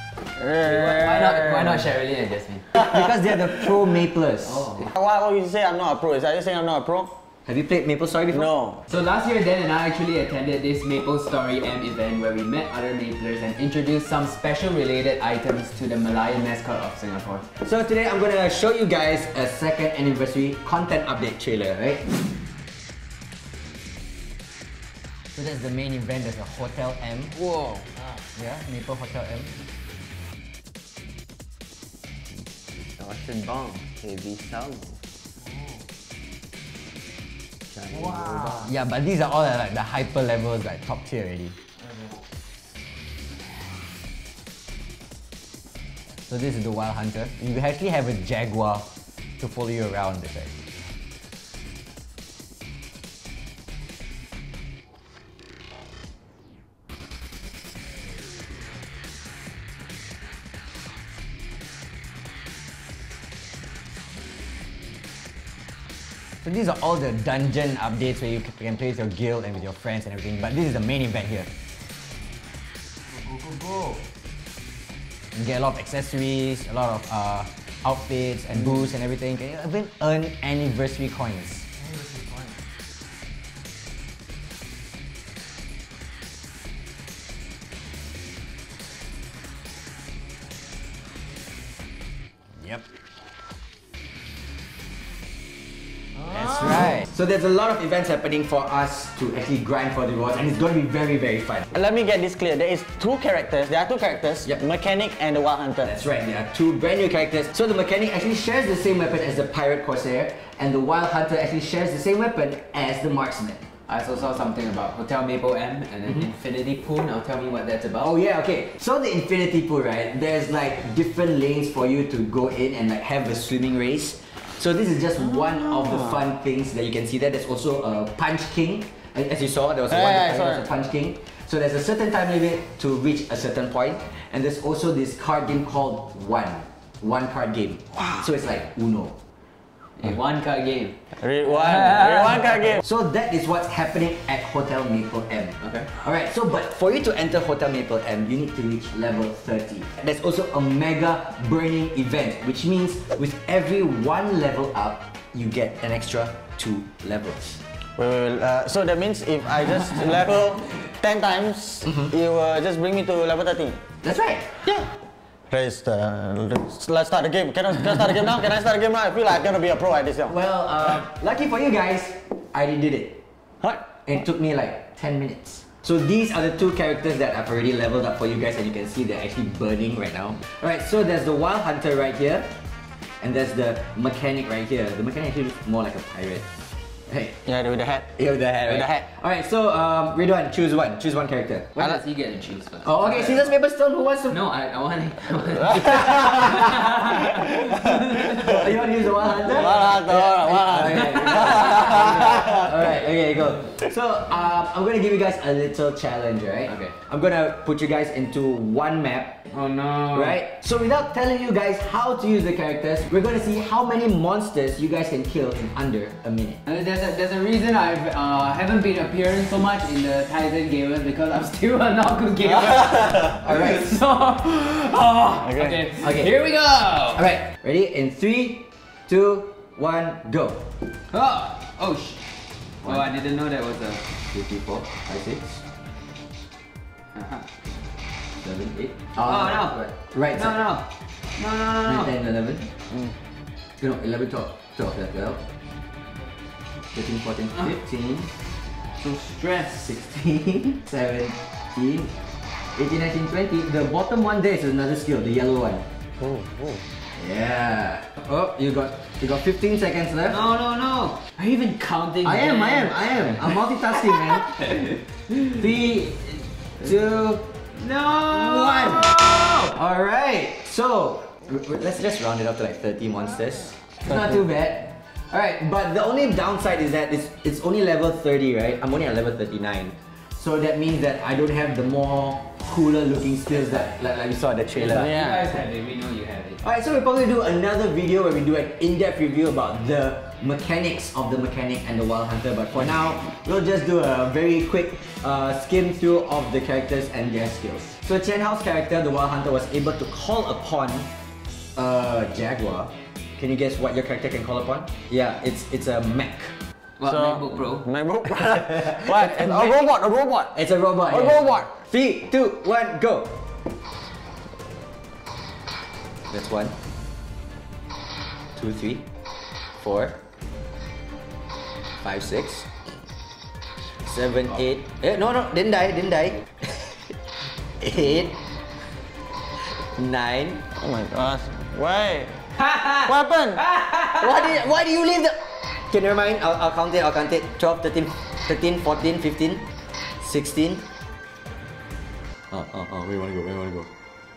Why not, why not Sherilyn and Jasmine? because they're the pro Maplers. Oh. Why would you say I'm not a pro? Is that you saying I'm not a pro? Have you played Maple Story before? No. So last year, Dan and I actually attended this Maple Story M event where we met other Maplers and introduced some special related items to the Merlion mascot of Singapore. So today I'm gonna show you guys a second anniversary content update trailer, right? So that's the main event, there's a Hotel M. Whoa. Yeah, Maple Hotel M. What's bomb? Heavy sound. Wow. Yeah, but these are all at, like the hyper levels, like top tier already. So this is the Wild Hunter. You actually have a Jaguar to follow you around this these are all the dungeon updates where you can play with your guild and with your friends and everything, but this is the main event here. Go, go, go. You get a lot of accessories, a lot of uh, outfits and boosts and everything. Can you even earn anniversary coins? That's oh. right. So there's a lot of events happening for us to actually grind for the rewards and it's going to be very, very fun. Let me get this clear. There is two characters. There are two characters. Yep. Mechanic and the Wild Hunter. That's right, there are two brand new characters. So the mechanic actually shares the same weapon as the pirate corsair and the wild hunter actually shares the same weapon as the marksman. I also saw something about Hotel Maple M and an mm-hmm. Infinity Pool. Now tell me what that's about. Oh yeah, okay. So the infinity pool, right? There's like different lanes for you to go in and like have a swimming race. So this is just one of the fun things that you can see there. There's also a punch king. As you saw, there was Yeah, one yeah, I time saw there was a punch king. So there's a certain time limit to reach a certain point, and there's also this card game called One. One card game. So it's like Uno. A one card game. Read one. Read one card game. So that is what's happening at Hotel Maple M. Okay. Alright, so but for you to enter Hotel Maple M, you need to reach level 30. There's also a mega burning event, which means with every one level up, you get an extra two levels. Wait, wait, wait, uh, so that means if I just level 10 times, you will just bring me to level 30. That's right. Yeah. Let's, let's start the game. Can I, can I start the game now? Can I start the game now? I feel like I'm gonna be a pro at this. Young. Well, uh, lucky for you guys, I already did it. What? It took me like 10 minutes. So these are the two characters that I've already leveled up for you guys and you can see they're actually burning right now. Alright, so there's the Wild Hunter right here. And there's the Mechanic right here. The Mechanic actually looks more like a pirate. Hey. Yeah, with the hat. Yeah, with the hat, With right? the hat. Alright, so um, Ridwan, choose one. Choose one character. What does he get to choose first? Oh, okay, scissors, paper, stone. Who wants to? No, I, I want to. Oh, you want to use the Wild Hunter? Wild Hunter, Wild Hunter. Alright, okay, go. So, um, I'm gonna give you guys a little challenge, right? Okay. I'm gonna put you guys into one map oh no. Right? So without telling you guys how to use the characters, we're gonna see how many monsters you guys can kill in under a minute. Uh, There's a, there's a reason I uh, haven't been appearing so much in the Titan Gamers because I'm still a not good gamer. Alright. so, oh, Okay. okay. Okay. Here we go. Alright, ready? In three, two, one, go. Oh, oh, sh- oh, I didn't know that was a. Two, three, four, five, six, Uh-huh. seven, eight. Oh, no. Right. Right. No, side. no, no, no, no, no. 10, 11. No, 11, 12. 12, yeah, 12. 13, 14, Ah. 15, So stress. 16, 17, 18, 19, 20. The bottom one there is another skill, the yellow one. Oh, oh. Yeah. Oh, you got you got 15 seconds left. No, no, no. Are you even counting? I am, I am, I am. I'm multitasking, man. Three, two, No. one. All right. So let's just round it up to like 30 monsters. It's not too bad. Alright, but the only downside is that it's, it's only level 30, right? I'm only at level 39. So that means that I don't have the more cooler looking skills that like, like we saw in the trailer. You Yeah. guys have it, we know you have it. Alright, so we'll probably do another video where we do an in-depth review about the mechanics of the mechanic and the Wild Hunter. But for now, we'll just do a very quick uh, skim through of the characters and their skills. So Chen Hao's character, the Wild Hunter, was able to call upon a jaguar. Can you guess what your character can call upon? Yeah, it's it's a mech. What, So- MacBook Pro? MacBook. what? A robot, a robot. It's a robot. A yes. robot. Three, two, one, go. That's one. Two, three, four, five, six, seven, eight. Eh, no, no, didn't die, didn't die. eight, nine. Oh my gosh. Why? what happened? Why did, why do you leave the... Okay, never mind. I'll, I'll count it, I'll count it. 12, 13, 13, 14, 15, 16. Oh, oh, oh, where you wanna go, where you wanna go?